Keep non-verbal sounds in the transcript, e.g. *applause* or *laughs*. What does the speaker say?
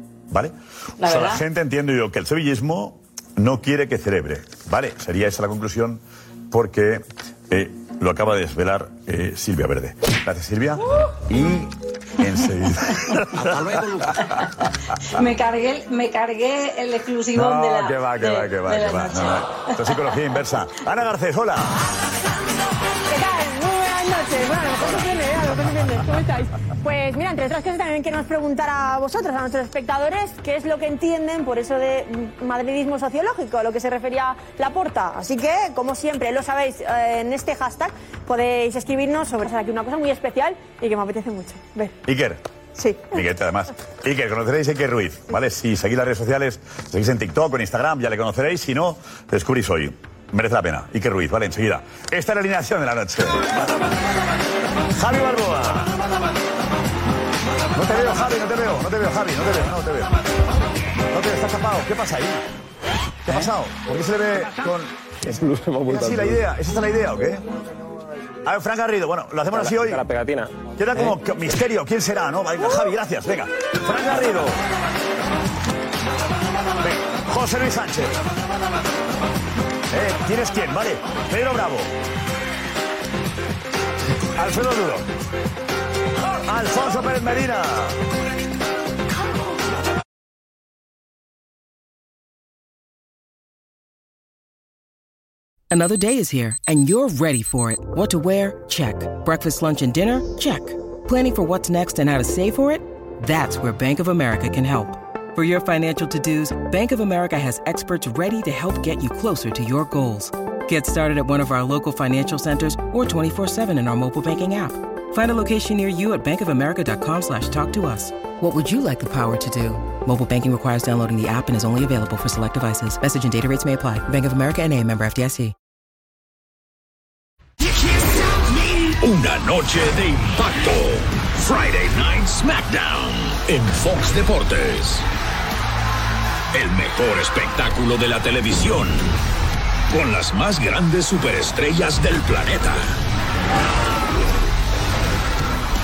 ¿Vale? La o sea, la verdad. gente entiendo yo que el sevillismo no quiere que celebre. ¿Vale? Sería esa la conclusión porque eh, lo acaba de desvelar eh, Silvia Verde. Gracias, Silvia. Y enseguida. *laughs* Me cargué, me cargué el exclusivo No, de la. que va, que de- va, que va, de la que va. noche. No, no. Esto es psicología inversa. Ana Garcés, hola. ¿Qué tal? Muy buenas noches. Bueno, a lo mejor sorprende, ¿eh? a lo mejor sorprende. ¿Cómo estáis? Pues mira, entre otras cosas también queremos preguntar a vosotros, a nuestros espectadores, qué es lo que entienden por eso de mm, madridismo sociológico, a lo que se refería Laporta. Así que, como siempre, lo sabéis, eh, en este hashtag podéis escribirnos sobre hacer aquí una cosa muy especial y que me apetece mucho. Ver. Iker. Sí. Miguelete, además. Iker, conoceréis a Iker Ruiz, ¿vale? Si seguís las redes sociales, seguís en TikTok, en Instagram, ya le conoceréis. Si no, descubrís hoy. Merece la pena. Iker Ruiz, ¿vale? Enseguida. Esta es la alineación de la noche. Javi Barboa. No te veo, Javi, no te veo, no te veo, Javi, no te veo, no te veo. No te veo, está tapado. ¿Qué pasa ahí? ¿Eh? ¿Qué ha pasado? ¿Por qué se le ve con...? ¿Es así la idea? ¿Es esta la idea o qué? A ver, Fran Garrido, bueno, lo hacemos así hoy. La pegatina. ¿Eh? ¡Oh! Queda como que- misterio, ¿quién será? No, venga, Javi, gracias, venga. Fran Garrido. Venga, José Luis Sánchez. Eh, ¿Tienes quién? Vale. Pedro Bravo. Alfredo Duro. Alfonso Pérez Medina. Another day is here, and you're ready for it. What to wear? Check. Breakfast, lunch, and dinner? Check. Planning for what's next and how to save for it? That's where Bank of America can help. For your financial to dos, Bank of America has experts ready to help get you closer to your goals. Get started at one of our local financial centers or 24-7 in our mobile banking app. Find a location near you at bankofamerica.com slash talk to us. What would you like the power to do? Mobile banking requires downloading the app and is only available for select devices. Message and data rates may apply. Bank of America and a member FDIC. Una noche de impacto. Friday Night SmackDown en Fox Deportes. El mejor espectáculo de la televisión. Con las más grandes superestrellas del planeta.